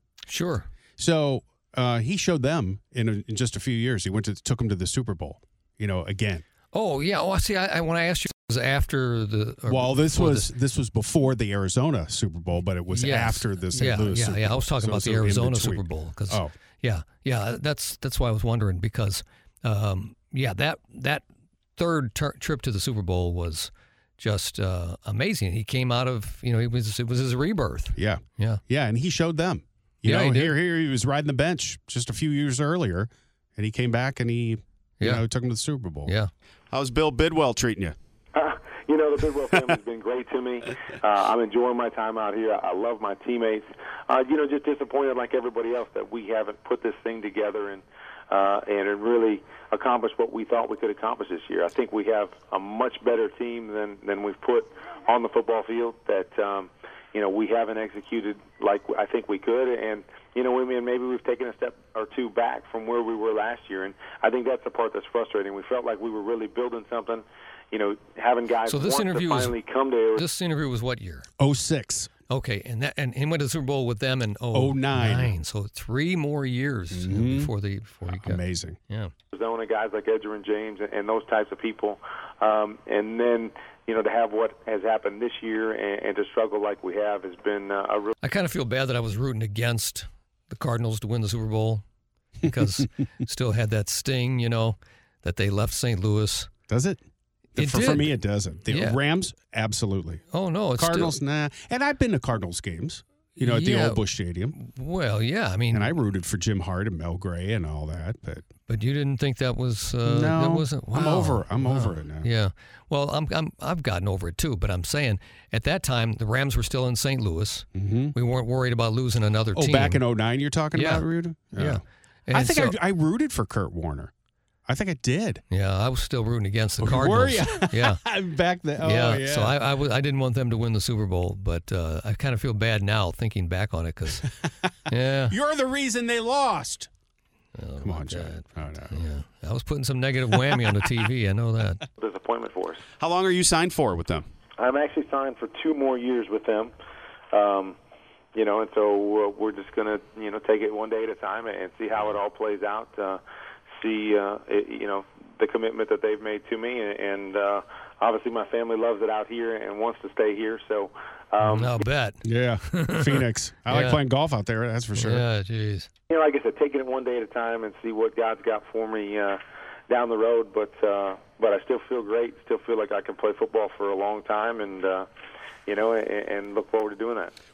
Sure. So uh, he showed them in, a, in just a few years. He went to took them to the Super Bowl. You know, again. Oh yeah. Oh, I see. I, I when I asked you was after the. or Well, this before was this was before the Arizona Super Bowl, but it was Yes. after the St. Yeah, Louis. yeah, Super yeah. I Bowl. was talking So- about so the in Arizona between. Super Bowl because Oh, yeah, yeah. That's that's why I was wondering because um, yeah, that that third tur trip to the Super Bowl was just uh, amazing. He came out of you know it was it was his rebirth. yeah, Yeah, yeah, and he showed them. You Yeah, he know, did. here here he was riding the bench just a few years earlier, and he came back and he, you Yeah. know, took him to the Super Bowl. yeah. How's Bill Bidwell treating you? you know, the Bidwell family's been great to me. Uh, I'm enjoying my time out here. I love my teammates. Uh, you know, just disappointed like everybody else that we haven't put this thing together and uh, and really accomplished what we thought we could accomplish this year. I think we have a much better team than than we've put on the football field. That um, you know we haven't executed like I think we could, and you know, I mean, maybe we've taken a step or two back from where we were last year, and I think that's the part that's frustrating. We felt like we were really building something, you know, having guys So this want interview to is- finally come to Arizona. This interview was what year? 06. Okay, and that and he went to the Super Bowl with them in Oh, 09. nine. Mm-hmm. So three more years before the before he got Amazing. yeah. Arizona, guys like Edger and James and, and those types of people. Um, and then, you know, to have what has happened this year and, and to struggle like we have has been uh, a real. I kind of feel bad that I was rooting against the Cardinals to win the Super Bowl because still had that sting, you know, that they left St. Louis. Does it? It for, for did. me, it doesn't. The Yeah. Rams, absolutely. Oh no, it's Cardinals, Still, nah. And I've been to Cardinals games, you know, at the Yeah. old Bush Stadium, well, yeah, I mean, and I rooted for Jim Hart and Mel Gray and all that. But but you didn't think that was uh, no, that wasn't. I'm wow, over. I'm wow. over it now. Yeah, well, I'm, I'm I've gotten over it too. But I'm saying at that time the Rams were still in St. Louis. Mm-hmm. We weren't worried about losing another Oh, team. back in 09 you're talking Yeah. about rooting? yeah. I And think so- I, I rooted for Kurt Warner. I think I did. Yeah, I was still rooting against the Cardinals. Were you? Yeah. back then. Oh, yeah. So I, I, w- I didn't want them to win the Super Bowl, but uh, I kind of feel bad now thinking back on it because, yeah, You're the reason they lost. Oh, Come on, John. God. Oh, no. yeah, I was putting some negative whammy on the TV. I know that. disappointment for us. How long are you signed for with them? I'm actually signed for two more years with them. Um, you know, and so uh, we're just gonna you know take it one day at a time and see how it all plays out. Uh, see, uh, it, you know, the commitment that they've made to me, and, and uh, obviously my family loves it out here and wants to stay here. So, um, I'll bet. Yeah. Phoenix. I like Yeah. playing golf out there. That's for sure. Yeah, jeez. you know, like I said, taking it one day at a time and see what God's got for me uh, down the road. But uh, but I still feel great. Still feel like I can play football for a long time, and uh, you know, and, and look forward to doing that.